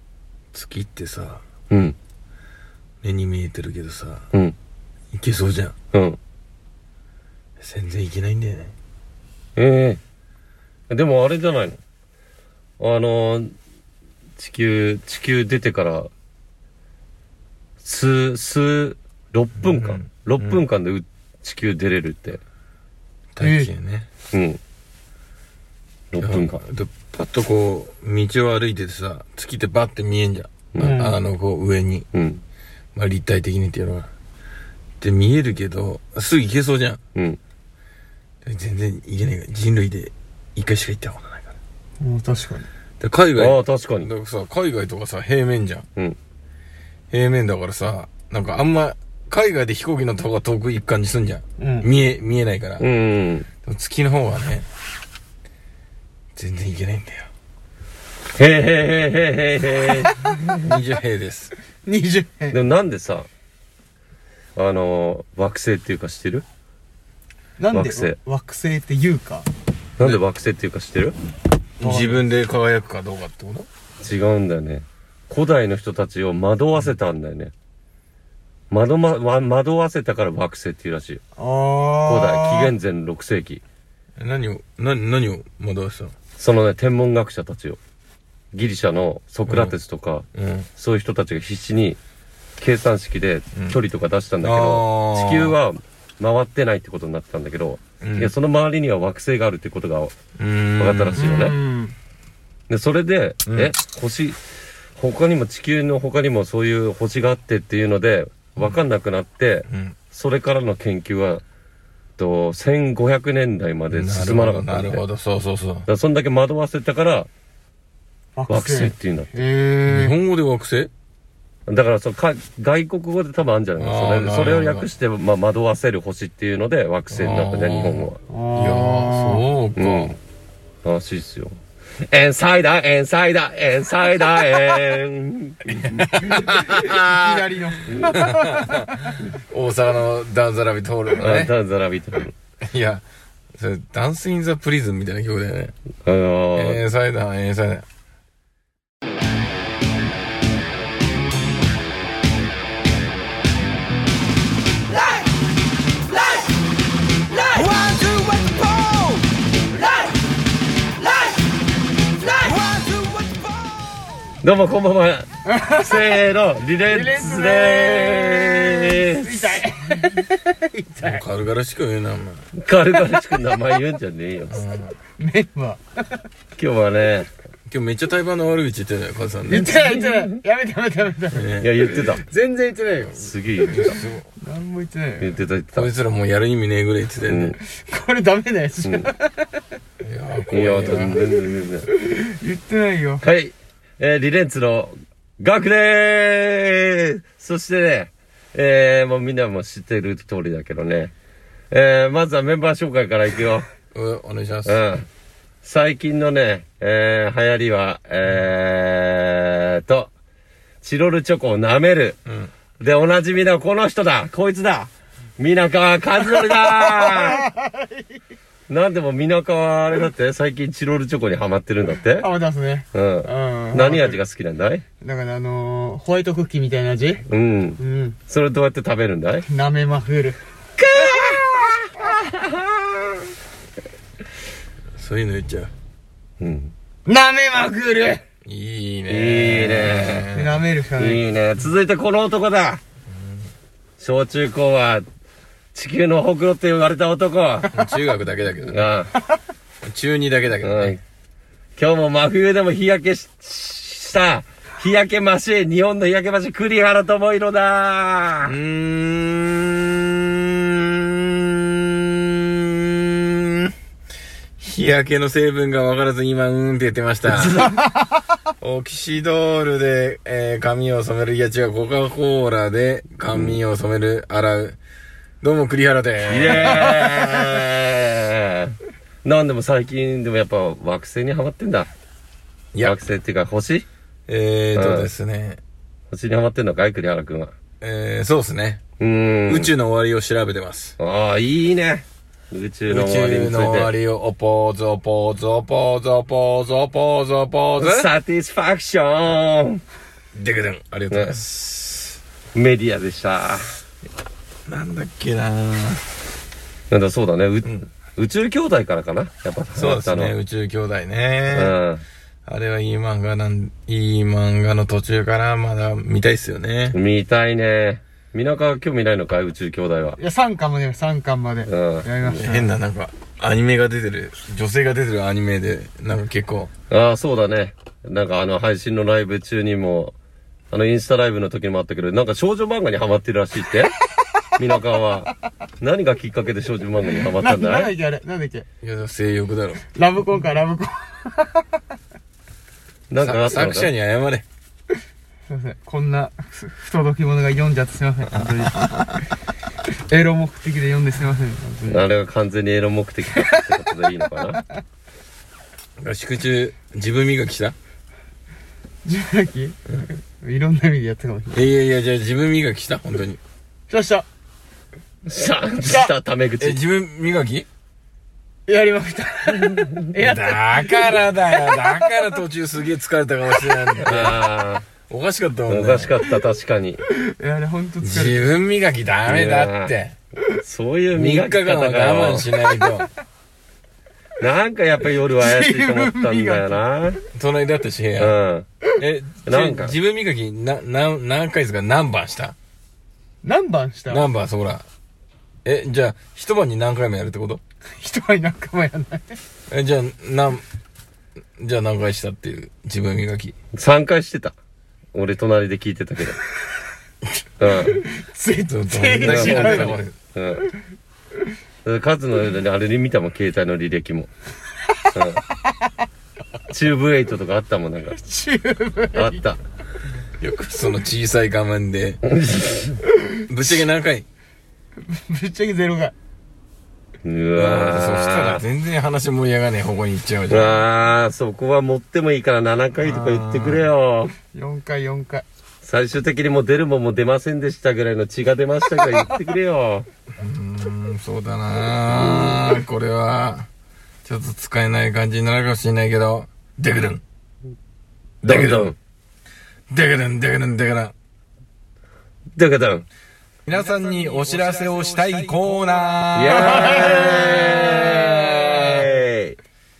月ってさうん。目に見えてるけどさうん。いけそうじゃんうん。全然いけないんだよねええでもあれじゃないのあのー、地球、地球出てから、数、数、6分間、うん6分間でう地球出れるって。大気やね、うん。6分間。でパッとこう道を歩いててさ月ってバッて見えんじゃん、うんああのこう上に、うん。まあ、立体的にっていうのがで見えるけどすぐ行けそうじゃんうん。全然いけないから人類で一回しか行ったことないからうん確かにで海外ああ、確かにだ。からさ海外とかさ平面じゃんうん。平面だからさなんかあんま海外で飛行機のとこが遠く行く感じすんじゃん、うん見え見えないから、うでん。も月の方はね全然行けないんだよへえへえへえへえへ20平 です20え。でもなんでさ、あのー、惑星っていうか知ってるなんで惑星惑星って言うかなんで惑星っていうか知ってる自分で輝くかどうかってこと違うんだよね。古代の人たちを惑わせたんだよね。惑ま、わ惑わせたから惑星っていうらしいよ。ああ古代、紀元前6世紀。え何を何何を惑わしたのそのね、天文学者たちを。ギリシャのソクラテスとか、うんそういう人たちが必死に計算式で距離とか出したんだけど、うんあー地球は回ってないってことになってたんだけど、うんいや、その周りには惑星があるってことがうーん分かったらしいよね。うんで、それで、うんえ、星、他にも地球の他にもそういう星があってっていうので、わかんなくなって、うんそれからの研究は、と、1500年代まで進まなかったんなだるよほどなるほどそうそうそうだからそんだけ惑わせたから、惑惑星星っへていうんだって。日え本語で惑星だから、そのか、外国語で多分あるんじゃないあーかな。それ、なそるれほをど訳して、まあ、惑わせる星っていうので、惑星になったね、あー日本語は。いやーそうか、うん。らしいっすよ。エンサイダー、エンサイダー、エンサイダー、エン。左の大阪のダンザラビ通るのあねザラビット。いやそれダンス・イン・ザ・プリズンみたいな曲だよねあのーえー、サイダー、えー、サイダー。どうもこんばんは。せーの、リレッツでーす。痛いもう軽々しく言うな、お前。軽々しく名前言うんじゃねえよ。メンバ今日はね、今日めっちゃ対バンの悪口言ってたよ、カズさんー言ねっ。てない言ってないやめてやめてやめてやめていや言ってた。全然言ってないよすげえ言ってた。何も言ってない言よってた言ってたこい。つらもうやる意味ねえぐらい言ってたようねん。これダメなやつじゃんいやー、い怖いいよ。よ、全然全然。言ってないよはい。えー、リレンツのガクでーすそしてね、えー、もうみんなも知ってる通りだけどね。えー、まずはメンバー紹介からいくよ。うんお願いします。うん。最近のね、えー、流行りは、えーと、チロルチョコを舐める。うん。で、おなじみのこの人だこいつだ皆川和則だーなんでも皆川あれだって、最近チロルチョコにハマってるんだってあまたすねうんう。ん何味が好きなんだいだからあのーホワイトクッキーみたいな味うん。うんそれどうやって食べるんだいなめまふるそういうの言っちゃうん。なめまくるう。いいねいい。ね。なめるしかないいいね。続いてこの男だ。小中高は、地球のほくろって言われた男。あ中学だけだけどね。あ中2だけだけどうね。ん今日も真冬でも日焼けしした、日焼けマシン、日本の日焼けマシン、栗原智弘だうーん。日焼けの成分が分からず今、うーんって言ってま した。オキシドールで、えー髪を染める。いや違う、コカ・コーラで髪を染める、洗う。どうも、栗原イでエーイ なんでも最近でもやっぱ惑星にハマってんだ。す。いや惑、星っていうか星えーとですね。星にハマってんのかい栗原くんは。えー、そうですね。うーん。宇宙の終わりを調べてます。ああ、いいね。宇宙宇の終わりに宙つの終わいりを、おポーズ、おポーズ、おポーズ、おポーズ、おポーズ、おポーズて。。サティスファクションデクデン。ありがとうございます。メディアでした。なんだっけななんだそうだね、う宇宙兄弟からかなやっぱ、そうですね、流宇宙兄弟行ね。ったの。あれはいい漫画なん、いい漫画の途中からまだ見たいっすよねう。ん。見たいね。みなか興味ないのかい宇宙兄弟は。いや、3巻まで、3巻まで。うんやりました。変な、なんか、アニメが出てる、女性が出てるアニメで、なんか結構、ああ、そうだね。なんかあの配信のライブ中にも、あのインスタライブの時にもあったけど、なんか少女漫画にハマってるらしいって みなかは。何がきっかけで少女漫画にハマったな、んなんだだいっけあれなんだっけいや、性欲だろ。ラブコンか、ラブコン。なんかあったの作か者に謝れ。すいません。こんな、ふ不届き者が読んじゃってすいません。本 当に。エロ目的で読んですいません。本当にあれは完全にエロ目的だったってことでいいのか な合宿中、自分磨きした自分磨きいろんな意味でやったかもしれない。いやいや、じゃあ自分磨きした本当に。しましたさあ、したタメえ、口。自分磨きやりました。やだからだよ。だから途中すげえ疲れたかもしれないんだよ。あおかしかったあ、もんね。おかしかった、確かに。いや、あれほんと疲自れ分磨きダメだって。そうい3う磨日き間方はが我慢しないと。なんかやっぱり夜は怪しいと思ったんだよな。隣だったし、部屋。うん。え、なんか自分磨き、な、な、何回ですか何番した何番した何番、そこら。え、じゃあ、一晩に何回もやるってこと一晩何回もやんない。え、じゃあ、何、じゃあ何回したっていう、自分磨き。 3回してた。俺隣で聞いてたけど。うん。絶どどんだ対け違知うらないうん。カズの、ね、あれで見たもん、携帯の履歴も。うん。チューブエイトとかあったもん、なんか。十分。あった。よく その小さい画面 で。ぶっちゃけ何回ぶっちゃけゼロ回。うそしたわらー。全然話盛り上がんねえ方向に行っちゃううじゃん。わー、そこは持ってもいいから7回とか言ってくれよ。 4回、4回。最終的にもう出るもんも出ませんでしたぐらいの血が出ましたから言ってくれ よ。うん、そうだなあこれは、ちょっと使えない感じになるかもしれないけど、デグルンどんどん。デグルンデグルンデグルンどんどん。皆さんにお知らせをしたいコーナイーエーイ